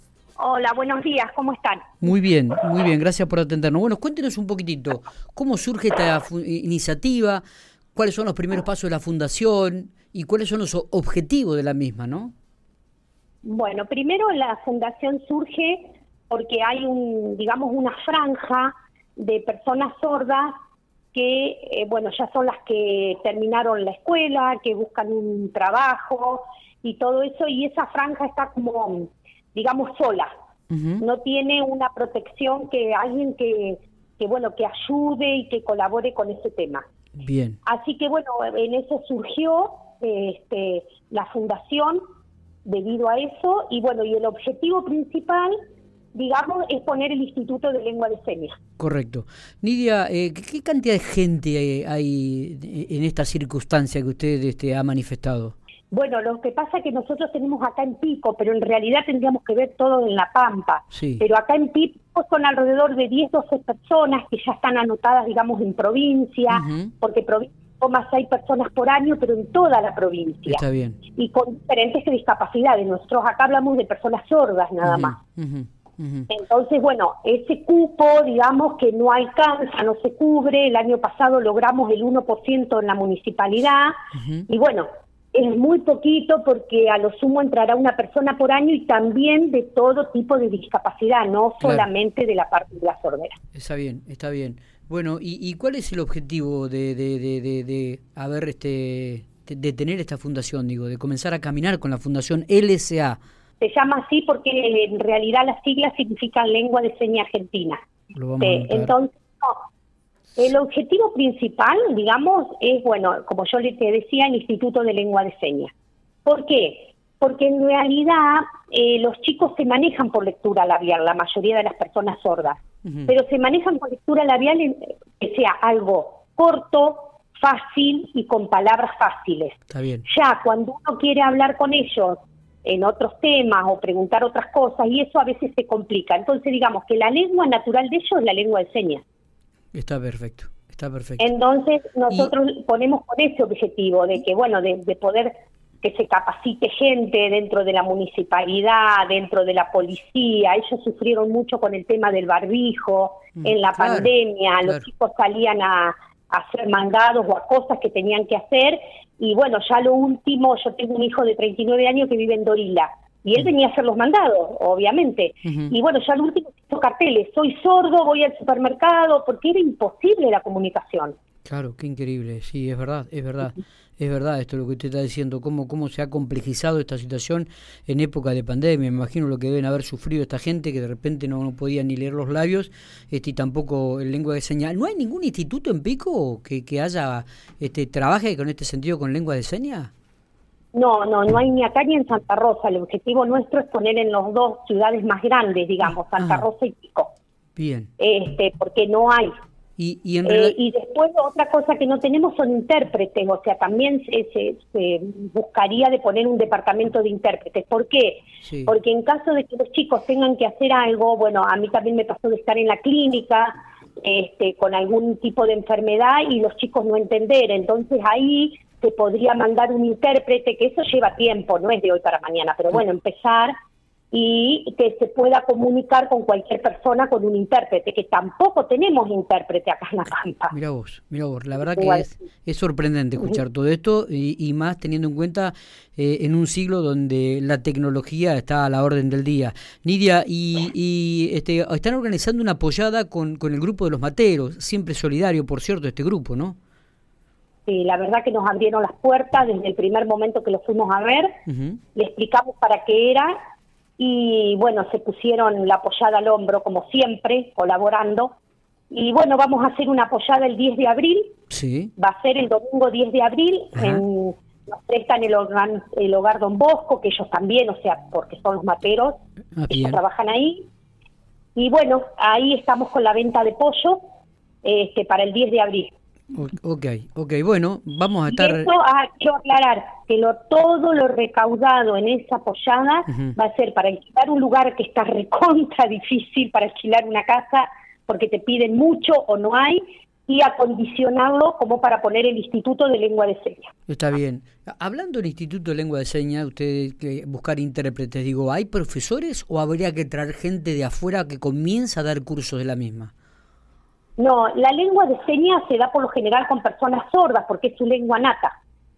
Hola, buenos días, ¿cómo están? Muy bien, muy bien, gracias por atendernos. Bueno, cuéntenos un poquitito, ¿cómo surge esta iniciativa? ¿Cuáles son los primeros pasos de la fundación? ¿Y cuáles son los objetivos de la misma, no? Bueno, primero la fundación surge porque hay un, digamos, una franja de personas sordas que, eh, bueno, ya son las que terminaron la escuela, que buscan un trabajo y todo eso, y esa franja está como digamos, sola. No tiene una protección que alguien que, que, bueno, que ayude y que colabore con ese tema. Bien. Así que, bueno, en eso surgió este, la fundación debido a eso y, bueno, y el objetivo principal digamos, es poner el Instituto de Lengua de Señas. Correcto. Nidia, eh, ¿qué cantidad de gente hay en esta circunstancia que usted este, ha manifestado? Bueno, lo que pasa es que nosotros tenemos acá en Pico, pero en realidad tendríamos que ver todo en La Pampa. Pero acá en Pico son alrededor de 10, 12 personas que ya están anotadas, digamos, en provincia, porque provincia más hay personas por año, pero en toda la provincia. Está bien. Y con diferentes discapacidades. Nosotros acá hablamos de personas sordas nada más. Entonces, bueno, ese cupo, digamos, que no alcanza, no se cubre. El año pasado logramos el 1% en la municipalidad. Y bueno, es muy poquito porque a lo sumo entrará una persona por año y también de todo tipo de discapacidad, no solamente de la parte de la sordera. Está bien, está bien. Bueno, ¿y, cuál es el objetivo de, de, de, de, haber este, de, tener esta fundación, digo, de comenzar a caminar con la fundación LSA? Se llama así porque en realidad las siglas significan lengua de seña argentina. Lo entonces, el objetivo principal, digamos, es, bueno, como yo le decía, el Instituto de Lengua de Señas. ¿Por qué? Porque en realidad eh, los chicos se manejan por lectura labial, la mayoría de las personas sordas, pero se manejan por lectura labial que sea algo corto, fácil y con palabras fáciles. Está bien. Ya cuando uno quiere hablar con ellos en otros temas o preguntar otras cosas, y eso a veces se complica. Entonces, digamos que la lengua natural de ellos es la lengua de señas. Está perfecto, está perfecto. Entonces nosotros ponemos con ese objetivo de que, bueno, de, poder que se capacite gente dentro de la municipalidad, dentro de la policía. Ellos sufrieron mucho con el tema del barbijo, mm, en la pandemia, los chicos salían a, a, hacer mandados o a cosas que tenían que hacer. Y bueno, ya lo último, yo tengo un hijo de 39 años que vive en Dorila y él venía a hacer los mandados, obviamente. Y bueno, ya al último hizo carteles, soy sordo, voy al supermercado, porque era imposible la comunicación. Claro, qué increíble, sí, es verdad, es verdad, es verdad esto lo que usted está diciendo, cómo, cómo se ha complejizado esta situación en época de pandemia, me imagino lo que deben haber sufrido esta gente que de repente no, podía ni leer los labios este, y tampoco el lengua de señas. ¿No hay ningún instituto en Pico que, que haya, este, trabaje con este sentido con lengua de señas? No, no, no hay ni acá ni en Santa Rosa. El objetivo nuestro es poner en los dos ciudades más grandes, digamos, Santa Rosa y Pico. Bien. Este, porque no hay. Y, y, eh, y después otra cosa que no tenemos son intérpretes, o sea, también se, se, buscaría de poner un departamento de intérpretes. ¿Por qué? Porque en caso de que los chicos tengan que hacer algo, bueno, a mí también me pasó de estar en la clínica este, con algún tipo de enfermedad y los chicos no entender, entonces ahí se podría mandar un intérprete, que eso lleva tiempo, no es de hoy para mañana, pero bueno, empezar y que se pueda comunicar con cualquier persona con un intérprete, que tampoco tenemos intérprete acá en La Pampa. Mira vos, mira vos, la verdad que es, es, sorprendente escuchar todo esto y, más teniendo en cuenta eh, en un siglo donde la tecnología está a la orden del día. Nidia, y, y este, están organizando una apoyada con, con el grupo de los materos, siempre solidario, por cierto, este grupo, ¿no? Sí, la verdad que nos abrieron las puertas desde el primer momento que lo fuimos a ver, le explicamos para qué era y bueno, se pusieron la apoyada al hombro como siempre, colaborando. Y bueno, vamos a hacer una apoyada el 10 de abril. Sí. Va a ser el domingo 10 de abril en nos prestan el hogar, el hogar Don Bosco, que ellos también, o sea, porque son los materos, ah, ellos trabajan ahí. Y bueno, ahí estamos con la venta de pollo este, para el 10 de abril. Ok, ok, bueno, vamos a estar... Eso, ah, quiero aclarar que lo, todo lo recaudado en esa pollada va a ser para alquilar un lugar que está recontra difícil para alquilar una casa porque te piden mucho o no hay y acondicionarlo como para poner el Instituto de Lengua de Señas. Está bien. Hablando del Instituto de Lengua de Señas, usted que buscar intérpretes, digo, ¿hay profesores o habría que traer gente de afuera que comienza a dar cursos de la misma? No, la lengua de señas se da por lo general con personas sordas porque es su lengua nata.